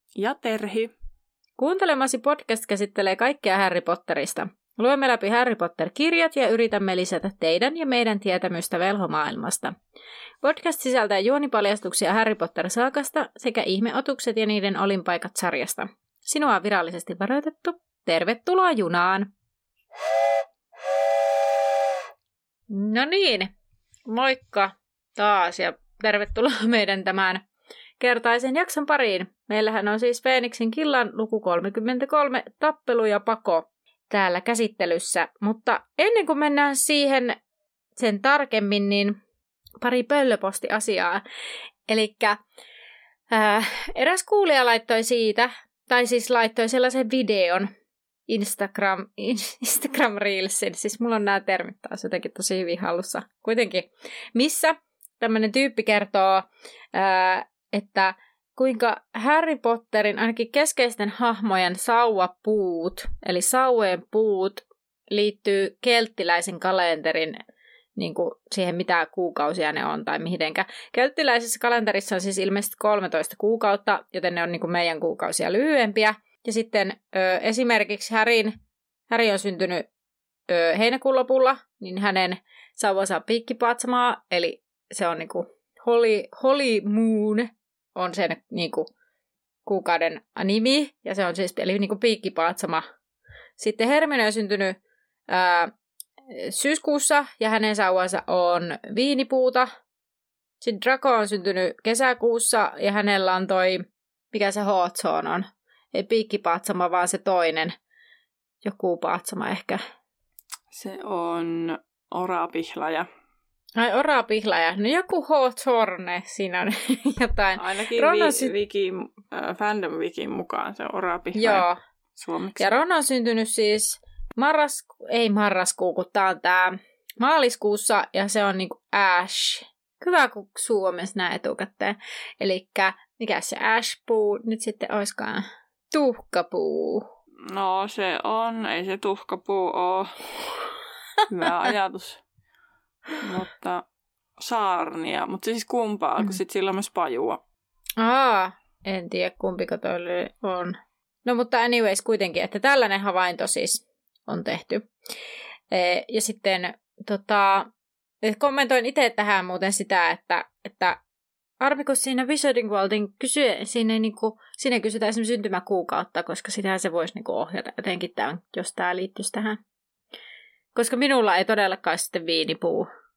ja Terhi. Kuuntelemasi podcast käsittelee kaikkea Harry Potterista. Luemme läpi Harry Potter-kirjat ja yritämme lisätä teidän ja meidän tietämystä velhomaailmasta. Podcast sisältää juonipaljastuksia Harry Potter-saakasta sekä ihmeotukset ja niiden olinpaikat sarjasta. Sinua on virallisesti varoitettu. Tervetuloa junaan! No niin, moikka taas ja tervetuloa meidän tämän kertaisen jakson pariin. Meillähän on siis Feeniksin killan luku 33, tappelu ja pako täällä käsittelyssä. Mutta ennen kuin mennään siihen sen tarkemmin, niin pari pöllöposti-asiaa. Eli äh, eräs kuulija laittoi siitä, tai siis laittoi sellaisen videon, Instagram, Instagram Reelsin, siis mulla on nämä termit taas jotenkin tosi hyvin hallussa. Kuitenkin, missä tämmöinen tyyppi kertoo, että kuinka Harry Potterin ainakin keskeisten hahmojen sauvapuut, eli sauvojen puut, liittyy kelttiläisen kalenterin niin kuin siihen, mitä kuukausia ne on tai mihinkä. Kelttiläisessä kalenterissa on siis ilmeisesti 13 kuukautta, joten ne on niin kuin meidän kuukausia lyhyempiä. Ja sitten ö, esimerkiksi Härin, Häri on syntynyt ö, heinäkuun lopulla, niin hänen sauvansa piikkipatsamaa, eli se on niinku Holy, Holy Moon on sen niinku kuukauden nimi, ja se on siis eli niinku piikkipaatsama. Sitten Hermione on syntynyt ää, syyskuussa, ja hänen sauvansa on viinipuuta. Sitten Draco on syntynyt kesäkuussa, ja hänellä on toi, mikä se Hawthorne on, ei piikkipaatsama, vaan se toinen. Joku paatsama ehkä. Se on orapihlaja. Ai orapihlaja. No joku Hawthorne, siinä on jotain. Ainakin Ron vi- wiki, äh, fandom wikin mukaan se on orapihlaja. Joo. Suomeksi. Ja Ron on syntynyt siis marrasku, ei marraskuu, kun tää on tää maaliskuussa ja se on niinku Ash. Hyvä, kun Suomessa näin etukäteen. Eli mikä se Ash-puu nyt sitten oiskaan? Tuhkapuu. No se on, ei se tuhkapuu ole. Hyvä ajatus. Mutta saarnia, mutta siis kumpaa, mm. kun sit sillä on myös pajua. Aa, en tiedä kumpiko toi on. No mutta anyways kuitenkin, että tällainen havainto siis on tehty. E, ja sitten tota, kommentoin itse tähän muuten sitä, että, että Armi, siinä Wizarding Worldin kysyä, siinä, niin kuin, siinä kysytään esimerkiksi syntymäkuukautta, koska sitä se voisi niin kuin, ohjata jotenkin tämän, jos tämä liittyisi tähän. Koska minulla ei todellakaan sitten viinipuu,